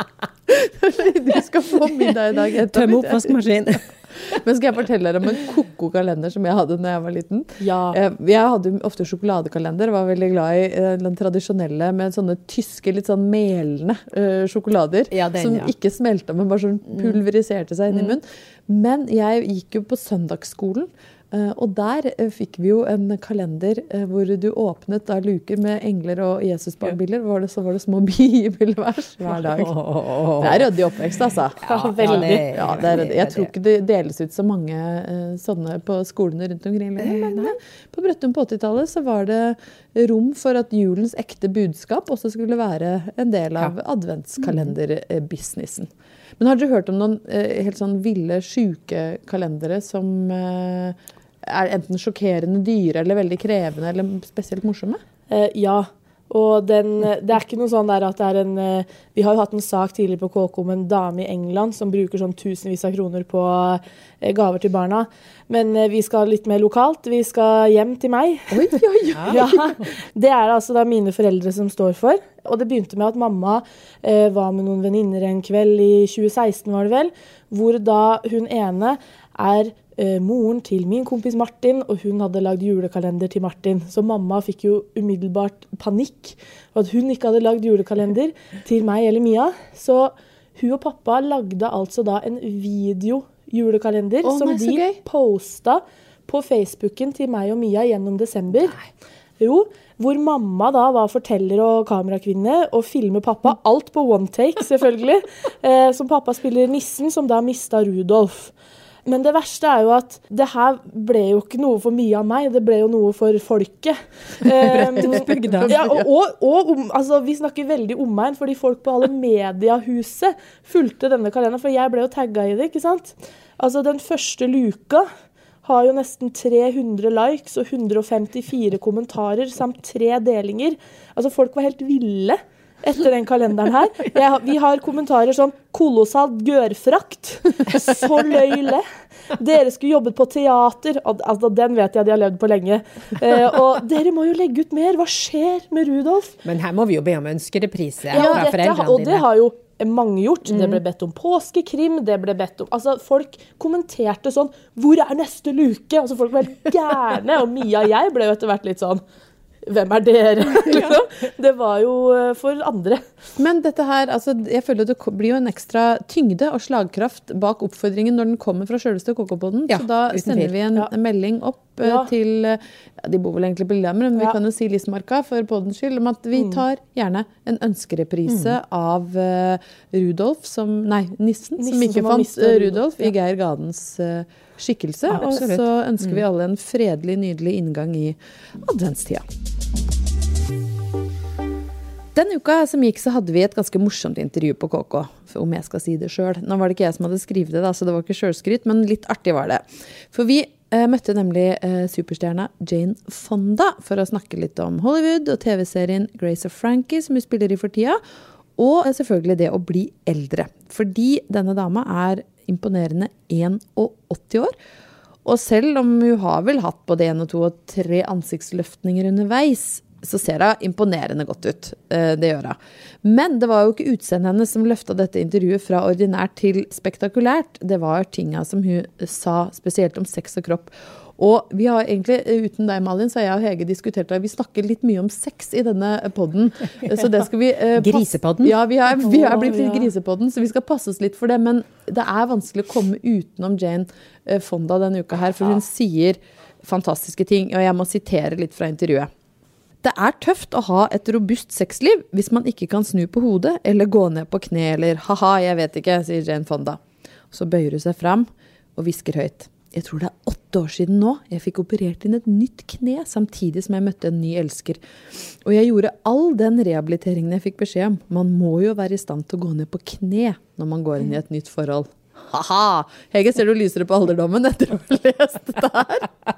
du skal få middag i dag. Tømme oppvaskmaskinen. Men skal jeg fortelle dere om en ko-ko kalender som jeg hadde da jeg var liten? Ja. Eh, jeg hadde ofte sjokoladekalender, var veldig glad i eh, den tradisjonelle med sånne tyske, litt sånn melende uh, sjokolader. Ja, den, som ja. ikke smelta, men bare sånn mm. pulveriserte seg inn i mm. munnen. Men jeg gikk jo på søndagsskolen. Uh, og der uh, fikk vi jo en kalender uh, hvor du åpnet da luker med engler og Jesusbarnbilder. Var så var det små bibelvers hver dag. Det er ryddig oppvekst, altså. Ja, veldig. Ja, det. Jeg tror ikke det deles ut så mange sånne på skolene rundt omkring. Men på Brøttum på 80-tallet så var det rom for at julens ekte budskap også skulle være en del av adventskalenderbusinessen. Men har dere hørt om noen helt sånn ville, sjuke kalendere som er enten sjokkerende dyre eller veldig krevende eller spesielt morsomme? Eh, ja. Og den, det er ikke noe sånn der at det er en eh, Vi har jo hatt en sak tidligere på KK om en dame i England som bruker sånn tusenvis av kroner på eh, gaver til barna. Men eh, vi skal litt mer lokalt. Vi skal hjem til meg. Oi, oi, oi. ja, det er altså da mine foreldre som står for. Og det begynte med at mamma eh, var med noen venninner en kveld i 2016, var det vel, hvor da hun ene er moren til min kompis Martin, og hun hadde lagd julekalender til Martin. Så mamma fikk jo umiddelbart panikk for at hun ikke hadde lagd julekalender til meg eller Mia. Så hun og pappa lagde altså da en videojulekalender oh, som de posta på Facebooken til meg og Mia gjennom desember. Nei. Jo, hvor mamma da var forteller og kamerakvinne og filmer pappa. Alt på one take, selvfølgelig. Eh, som pappa spiller nissen, som da mista Rudolf. Men det verste er jo at det her ble jo ikke noe for mye av meg, det ble jo noe for folket. Um, ja, og, og, og om, altså, vi snakker veldig omegn, fordi folk på alle mediehuset fulgte denne kalenderen. For jeg ble jo tagga i det, ikke sant. Altså, den første luka har jo nesten 300 likes og 154 kommentarer samt tre delinger. Altså, folk var helt ville etter den kalenderen her. Jeg, vi har kommentarer som 'kolossalt gørfrakt', 'så løyle', 'dere skulle jobbet på teater'. Al- Altså, den vet jeg de har levd på lenge. Eh, og 'dere må jo legge ut mer', hva skjer med Rudolf? Men her må vi jo be om ønskereprise Ja, fra dette, foreldrene og det har jo mange gjort. Det ble bedt om påskekrim, det ble bedt om Altså, folk kommenterte sånn 'Hvor er neste luke?' Altså, folk var helt gærne. Og Mia og jeg ble jo etter hvert litt sånn Hvem er dere? liksom. Det var jo eh, for andre. Men dette her, altså, jeg føler det blir jo en ekstra tyngde og slagkraft bak oppfordringen når den kommer fra sjølveste KK-podden. Ja, så da sender vi en Ja. melding opp eh, Ja. til eh, De bor vel egentlig på Lillehammer, men vi kan jo si Lismarka for poddens skyld. Om at vi tar gjerne en ønskereprise av uh, Rudolf som Nei, nissen, som ikke som fant Rudolf, Rudolf i Geir Gadens eh, skikkelse. Ja, og så ønsker vi alle en fredelig, nydelig inngang i adventstida. Denne uka som gikk, så hadde vi et ganske morsomt intervju på KK. Om jeg skal si det sjøl. Nå var det ikke jeg som hadde skrevet det, da, så det var ikke sjølskryt, men litt artig var det. For vi eh, møtte nemlig eh, superstjerna Jane Fonda for å snakke litt om Hollywood og TV-serien Grace of Frankie, som hun spiller i for tida. Og eh, selvfølgelig det å bli eldre. Fordi denne dama er imponerende 81 år. Og selv om hun har vel hatt både én og to og tre ansiktsløftninger underveis, så ser hun imponerende godt ut. Eh, Det gjør hun. Men det var jo ikke utseendet hennes som løfta dette intervjuet fra ordinært til spektakulært. Det var tinga som hun sa, spesielt om sex og kropp. Og vi har egentlig, eh, uten deg Malin, så har jeg og Hege diskutert det. Vi snakker litt mye om sex i denne podden. Så det skal vi eh, Grisepodden? Ja, vi er, vi er blitt litt grisepodden, så vi skal passe oss litt for det. Men det er vanskelig å komme utenom Jane eh, Fonda denne uka her, for hun sier fantastiske ting. Og jeg må sitere litt fra intervjuet. Det er tøft å ha et robust sexliv hvis man ikke kan snu på hodet eller gå ned på kne eller ha-ha, jeg vet ikke, sier Jane Fonda. Så bøyer hun seg fram og hvisker høyt. Jeg tror det er åtte år siden nå jeg fikk operert inn et nytt kne samtidig som jeg møtte en ny elsker. Og jeg gjorde all den rehabiliteringen jeg fikk beskjed om. Man må jo være i stand til å gå ned på kne når man går inn i et nytt forhold. Ha-ha! Hege, ser du lysere på alderdommen etter å ha lest dette her?